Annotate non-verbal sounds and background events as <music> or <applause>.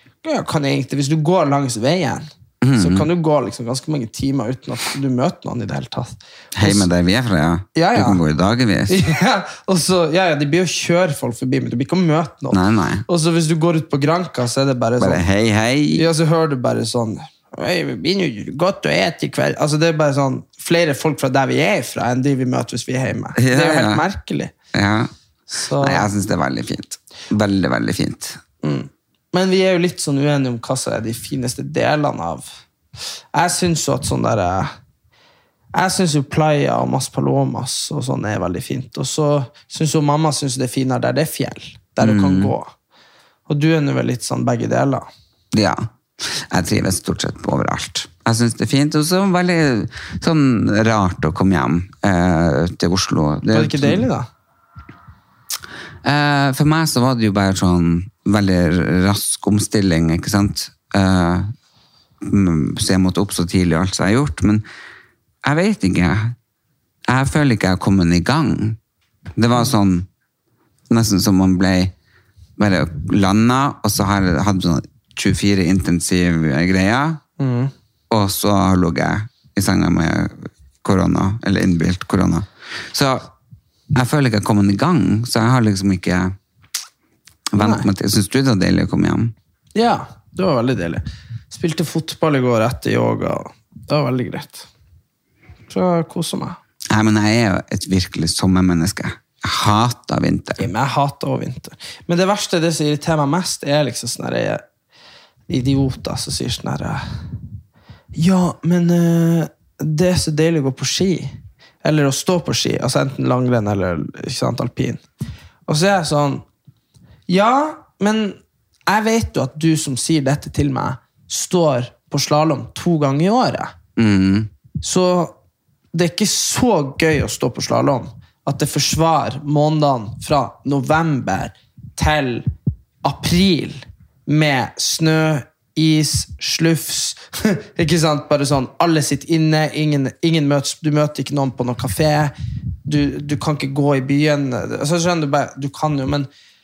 Ja, Kan egentlig, hvis du går langs veien, så Mhm. kan du gå liksom, ganske mange timer uten at du møter noen i det hele tatt. Og Hei så- med der vi er fra, ja. Ja, ja. Du kan gå i dagevis. <laughs> Ja, og så, ja, ja, De blir jo kjøre folk forbi, men du blir ikke å møte noen. Nei, nei. Og så hvis du går ut på Granka, så er det bare, Bare sånn hei, hei. Ja, så hører du bare sånn Oi, det blir nå godt å ete i kveld. Altså, det er bare sånn, Flere folk fra der vi er fra, enn de vi møter hvis vi er hjemme. Ja, det er jo helt ja. merkelig. ja. Så- Nei, jeg syns det er veldig fint. Veldig, veldig fint. Men vi er jo litt sånn uenige om hva som er de fineste delene av Jeg syns jo at sånn der eh, Jeg syns jo Playa og Mas Palomas og sånn er veldig fint. Og så syns jo mamma synes det er finere der det er fjell, der du kan gå. Og du er nå vel litt sånn begge deler. Ja. Jeg trives stort sett på overalt. Jeg syns det er fint, og så veldig sånn rart å komme hjem eh, til Oslo. Var det ikke deilig, da? Eh, for meg så var det jo bare sånn veldig rask omstilling, ikke sant. Eh, mm, så jeg måtte opp så tidlig og alt som jeg har gjort. Men jeg vet ikke. Jeg føler ikke jeg har kommet i gang. Det var sånn nesten som man ble bare landa, og så har jeg hatt sånn 24 intensive greier. Mm. Og så lå jeg i senga med korona, eller innbilt korona. Så jeg føler ikke jeg har kommet i gang, så jeg har liksom ikke vent meg til. Syns du det var deilig å komme hjem? Ja, det var veldig deilig. Spilte fotball i går etter yoga. Det var veldig greit. Så jeg koser meg. Nei, men jeg er jo et virkelig sommermenneske. Jeg hater vinter. Men jeg hater også vinter. Men det verste, det som irriterer meg mest, er liksom sånne her idioter som sier sånn her Ja, men eh, det er så deilig å gå på ski. Eller å stå på ski. Altså enten langrenn eller ikke sant, alpin. Og så er jeg sånn ja, men jeg vet jo at du som sier dette til meg, står på slalåm to ganger i året. Så det er ikke så gøy å stå på slalåm at det forsvarer månedene fra november til april med snø, is, slufs. <laughs> ikke sant? Bare sånn, alle sitter inne, ingen, ingen møtes, du møter ikke noen på noen kafé. Du, du kan ikke gå i byen. Altså, skjønner du, bare, du kan jo, men